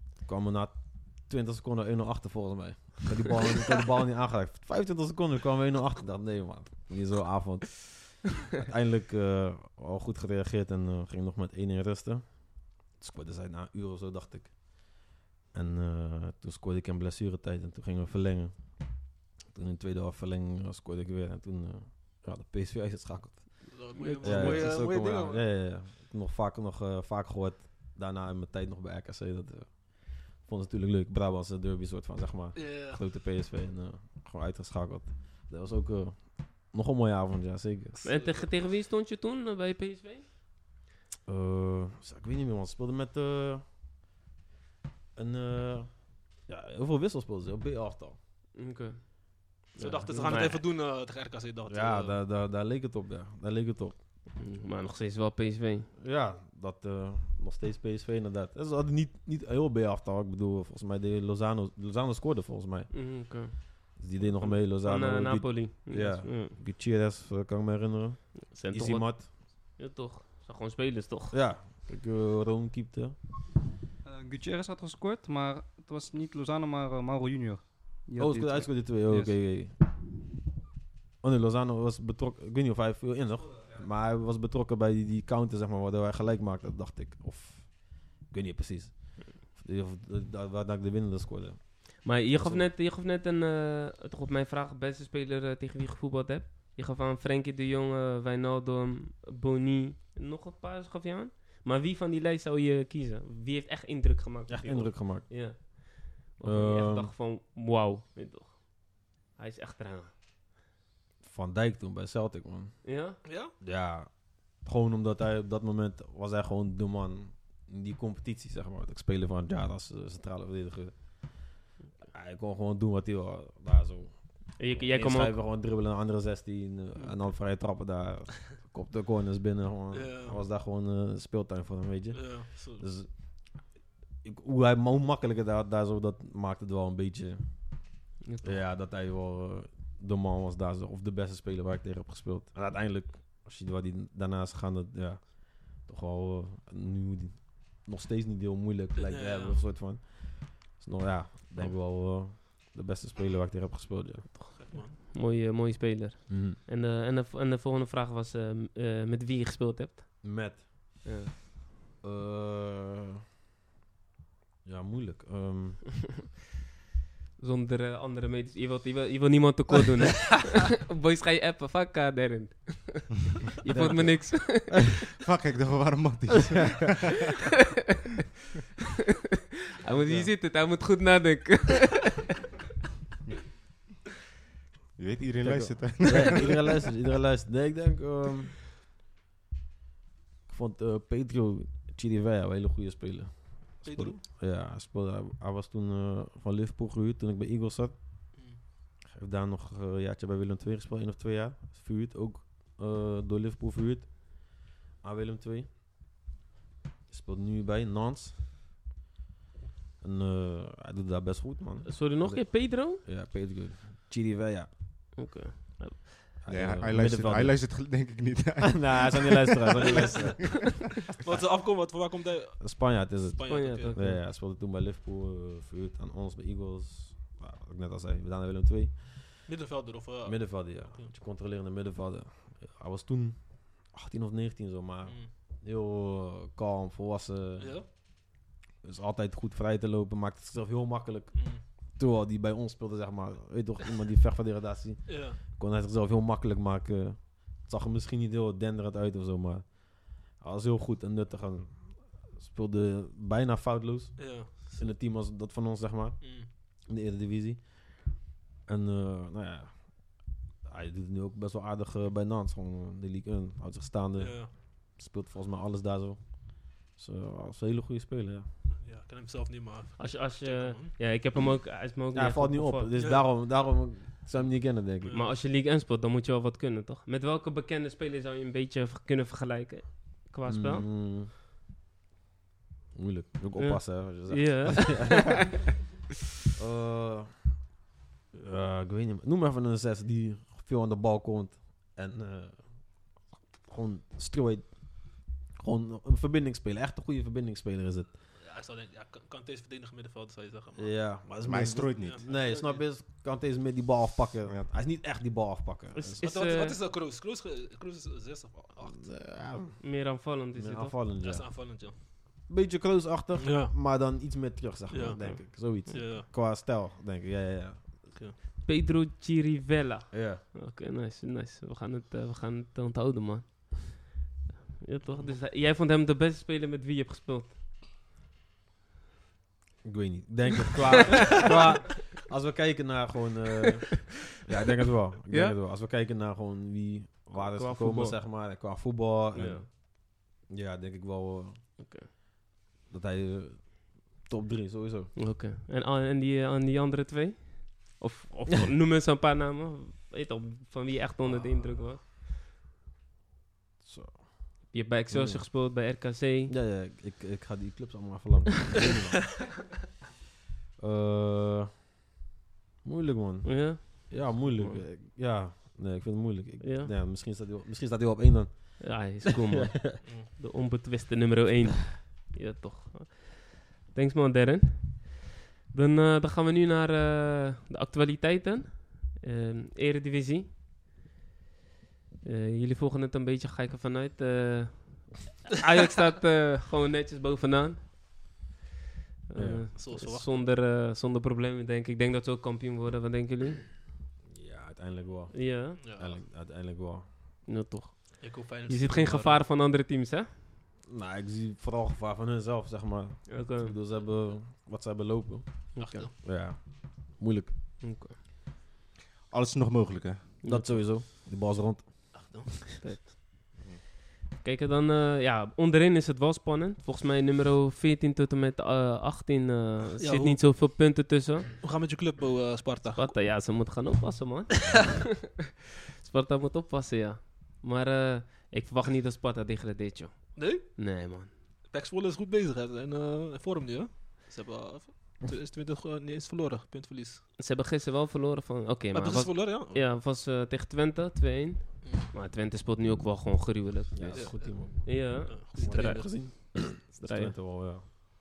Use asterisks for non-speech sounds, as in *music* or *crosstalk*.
Kwam er na 20 seconden 1-0 achter, volgens mij. Ik had die bal, *laughs* ik had de bal niet aangeraakt. 25 seconden kwam we 1-0 achter. Ik dacht, nee man, niet zo'n avond. Uiteindelijk eh, al goed gereageerd en eh, ging nog met 1-1 rusten. Toen scoorde zij na een uur of zo, dacht ik. En eh, toen scoorde ik in blessuretijd en toen gingen we verlengen. Toen in de tweede helft verlenging eh, scoorde ik weer. En toen eh, ja, de PSV uitgeschakeld. Mooie, Ja, mooie, dat is ook mooie wel- dingen, ja, man. ja, ja. Ik heb nog vaak, nog, eh, vaak gehoord. Daarna in mijn tijd nog bij RKC. Dat eh, vond het natuurlijk leuk. Brabantse derby soort van, zeg maar. Ja. Grote PSV en eh, gewoon uitgeschakeld. Dat was ook eh, nog een mooie avond, ja zeker. En tegen, tegen wie stond je toen eh, bij PSV? Eh, zo, ik weet niet meer, man. Ze speelden met eh, een... eh, ja, heel veel wissels speelden ze. Op B-aftal. Oké. Ze Ja. dachten, ze gaan Maar- het even doen eh, tegen RKC. Dacht, Ja, eh, daar, daar, daar leek het op, ja. Daar leek het op. Mm, Maar nog steeds wel PSV. Ja, dat eh, nog steeds PSV inderdaad. En Ze hadden niet, niet heel B-aftal. Ik bedoel, volgens mij deed Lozano... Lozano scoorde volgens mij. Mm, Oké. Dus die deed nog mee, Van Lozano. eh, Gu- Napoli. ja. Gutierrez, eh, kan ik me herinneren. Zijn toch wat- Isimat. Ja, toch. Ze zijn gewoon spelers, toch? Ja, ik Rome keepte. Eh, Gutierrez had gescoord, maar het was niet Lozano, maar eh, Mauro Junior. Die had Oh, die hij twee. scoorde twee. Oh, Yes. oké, oké. Oh nee, Lozano was betrokken. Ik weet niet of hij viel in nog. Maar hij was betrokken bij die, die counter, zeg maar, waardoor hij gelijk maakte, dat dacht ik. Of, ik weet niet precies. Of, of, dat- waar dat ik de winnende scoorde. Maar je gaf Sorry. net, je gaf net een, eh, toch op mijn vraag, beste speler eh, tegen wie je gevoetbald hebt. Je gaf aan Frenkie de Jong, eh, Wijnaldum, Boni, nog een paar gaf je aan. Maar wie van die lijst zou je kiezen? Wie heeft echt indruk gemaakt? Echt op je? indruk gemaakt. Ja. Waarvan je echt Ehm. dacht van, wauw, weet je toch. Hij is echt eraan. Van Dijk toen bij Celtic, man. Ja? ja? Ja, gewoon omdat hij op dat moment was hij gewoon de man in die competitie, zeg maar. Ik speler van het jaar als eh, centrale verdediger. Hij kon gewoon doen wat hij wil daar zo. En je, jij kwam Inschrijven, ook... gewoon dribbelen naar andere 16 eh, en dan vrije trappen daar. *laughs* Kop de corners binnen. Gewoon. Ja. Hij Was daar gewoon eh, speeltuin voor hem, weet je. Ja, zo. Dus ik, hoe, hij, hoe makkelijker daar, daar zo, dat maakte het wel een beetje. Ja, toch. Ja, dat hij wel eh, de man was daar, zo, of de beste speler waar ik tegen heb gespeeld. En uiteindelijk, als je wat die daarnaast gaan, dat ja, toch wel eh, nu die- nog steeds niet heel moeilijk lijkt te Ja. hebben, een soort van. Dus nog ja, ik denk wel eh, de beste speler waar ik tegen heb gespeeld. Ja. Gek, man. Mooie, mooie speler. En, eh, en, de, en de volgende vraag was eh, m- eh, met wie je gespeeld hebt. Met, Ja. eh, ja, moeilijk. Ehm, Zonder eh, andere meters. Je wilt, je, wilt, je wilt niemand tekort doen, hè? *laughs* Boys, ga je appen. Fuck elkaar, Darren. je vond me niks. Fuck, ik dacht, waarom mag *laughs* die? Hij moet hier zitten. Hij moet goed nadenken. Je weet, iedereen luistert. hè. Nee, iedereen luistert, iedereen luistert. Nee, ik denk... ehm, ik vond eh, Pedro Chirivella een hele goede speler. Pedro? Ja, hij, speelde, hij- hij was toen eh, van Liverpool gehuurd toen ik bij Eagles zat. Hij heeft daar nog eh, een jaartje bij Willem II gespeeld, één of twee jaar. Is Verhuurd, ook eh, door Liverpool verhuurd aan Willem II. Hij speelt nu bij Nantes. En eh, hij doet daar best goed, *laughs* man. Sorry, nog een keer, Pedro? Ja, Pedro. Chirivella. Oké. Nee, hij- eh, hij luistert- Hij luistert gel- denk ik *laughs* niet. eh, *laughs* Nee, hij zou niet luisteren. Hij zou *laughs* niet luisteren. Wat de afkomst, wat, waar komt hij? Spanjaard is het. Spanjaard. Spanjaard, oké. oké. Ja, ja, hij speelde toen bij Liverpool, eh, verhuurd aan ons bij Eagles. Nou, wat ik net al zei, we daan naar Willem II. Middenvelder of... eh, Middenvelder, ja. Ja. Je controlerende middenvelder. Ja, Hij was toen 18 of 19 zo, maar mm. heel eh, kalm, volwassen. Ja? Is altijd goed vrij te lopen, maakt het zichzelf heel makkelijk. Mm. Terwijl die bij ons speelde, zeg maar. Weet toch, iemand die vecht van degradatie. Ja. Kon hij zichzelf heel makkelijk maken. Het zag er misschien niet heel denderend uit of zo, maar hij was heel goed en nuttig. En speelde bijna foutloos Ja. in het team als dat van ons, zeg maar. Mm. in de Eredivisie. En eh, nou ja, hij doet het nu ook best wel aardig eh, bij Nantes. Gewoon eh, de League 1, houdt zich staande. Ja. Speelt volgens mij alles daar zo. Dus eh, hij is een hele goede speler, ja. Ja, ik ken hem zelf niet, maar... Als je, als Check je, hem, man. ja, ik heb hem ook. Hij is me ook Ja, hij echt valt niet op, opgevallen. dus Ja. daarom, daarom zou je hem niet kennen, denk ik. Ja. Maar als je League 1 speelt, dan moet je wel wat kunnen, toch? Met welke bekende speler zou je een beetje v- kunnen vergelijken qua spel? Mm. moeilijk. Moet ook Ja. oppassen, hè, wat je Ja. zegt. *laughs* Eh, ja, ik weet niet. Noem maar even een zes die veel aan de bal komt. En eh, gewoon strooit. Gewoon een verbindingsspeler. Echt een goede verbindingsspeler is het. Ja, ik zou denken, ja, kan, kan deze verdedigen middenvelder, zou je zeggen. Maar, Ja, maar, Maar hij strooit Ja. niet. Nee, snap je? Kan deze met die bal afpakken. Ja. Hij is niet echt die bal afpakken. Is- Dus, Wat, is, wat, eh, wat is dat, Kroos? Kroos, ge- Kroos is 6 of 8. eh, ja, Meer aanvallend is meer het, toch? aanvallend, Dat is ja. aanvallend, ja. Beetje close-achtig, Ja. maar dan iets meer terug, zeg maar, Ja. denk ik. Zoiets. Ja, Qua stijl, denk ik. Ja, ja, ja. Pedro Chirivella. ja. Oké, nice, nice. We gaan het, eh, we gaan het onthouden, man. Ja, toch? Dus hij- jij vond hem de beste speler met wie je hebt gespeeld. Ik weet niet. Ik denk het qua, *laughs* qua- Als we kijken naar gewoon. eh, ja, ik denk het wel. Ik denk Ja? het wel. Als we kijken naar gewoon wie waar is Qua gekomen, voetbal. zeg maar. en Qua voetbal. en- Ja. Oh, Ja, denk ik wel. eh, Oké. Dat hij eh, top 3 sowieso. Oké. En, aan- en, die, eh, aan die andere twee? Of, *laughs* of noem eens een paar namen. Weet toch, van wie je echt onder de indruk was. Zo. Je hebt bij Excelsior Ja. gespeeld, bij RKC. Ja, ja ik, ik, ik ga die clubs allemaal even langs. Ik weet niet, man. *laughs* Eh, moeilijk man. Ja? Ja, moeilijk. Mooi. Ik- Ja, nee, ik vind het moeilijk. Ik, Ja? ja. misschien, staat hij, wel- misschien staat hij wel op één dan. Ja, hij is cool, man. De onbetwiste nummer 1. Ja, toch. Thanks, man, Darren. Dan, eh, dan gaan we nu naar eh, de actualiteiten. Ehm, Eredivisie. Eh, jullie volgen het een beetje, ga ik ervan uit. Eh, Ajax staat eh, gewoon netjes bovenaan. Eh, Ja. Zoals verwacht. zonder, eh, zonder problemen, denk ik. Ik denk dat ze ook kampioen worden. Wat denken jullie? *laughs* Ja, uiteindelijk wel. Ja, Ja. Uiteindelijk, uiteindelijk wel. nou toch. Ik hoop Je ziet geen gevaar van andere teams, hè? Nou, ik zie vooral gevaar van hunzelf, zeg maar. Oké. Ik bedoel, ze hebben wat ze hebben lopen. Achter. Ja, moeilijk. Oké. Alles is nog mogelijk, hè? Dat sowieso. De bal is rond. Achter. Kijk, en dan, eh, ja, onderin is het wel spannend. Volgens mij nummer 14 tot en met eh, 18 eh, zit hoe- niet zoveel punten tussen. We gaan met je club, Bo, eh, Sparta. Sparta, ja, ze moet gaan oppassen, man. Sparta moet oppassen, ja. Maar eh, ik verwacht niet dat Sparta degradeert, joh. Nee? Nee, man. Pek Zwolle is goed bezig, hè. En eh, in vorm nu, hè. Ze hebben eh, 2020 eh, niet eens verloren, puntverlies. Ze hebben gisteren wel verloren van... Oké, Maar maar dat het is was, verloren, ja. ja, het was eh, tegen Twente, 2-1. Maar Twente speelt nu ook wel gewoon gruwelijk. Ja, dat Dus, is Ja. goed team. man. ja. Eh, goed Strijd. trainer. gezien. Dat is Strijd. Twente wel, ja.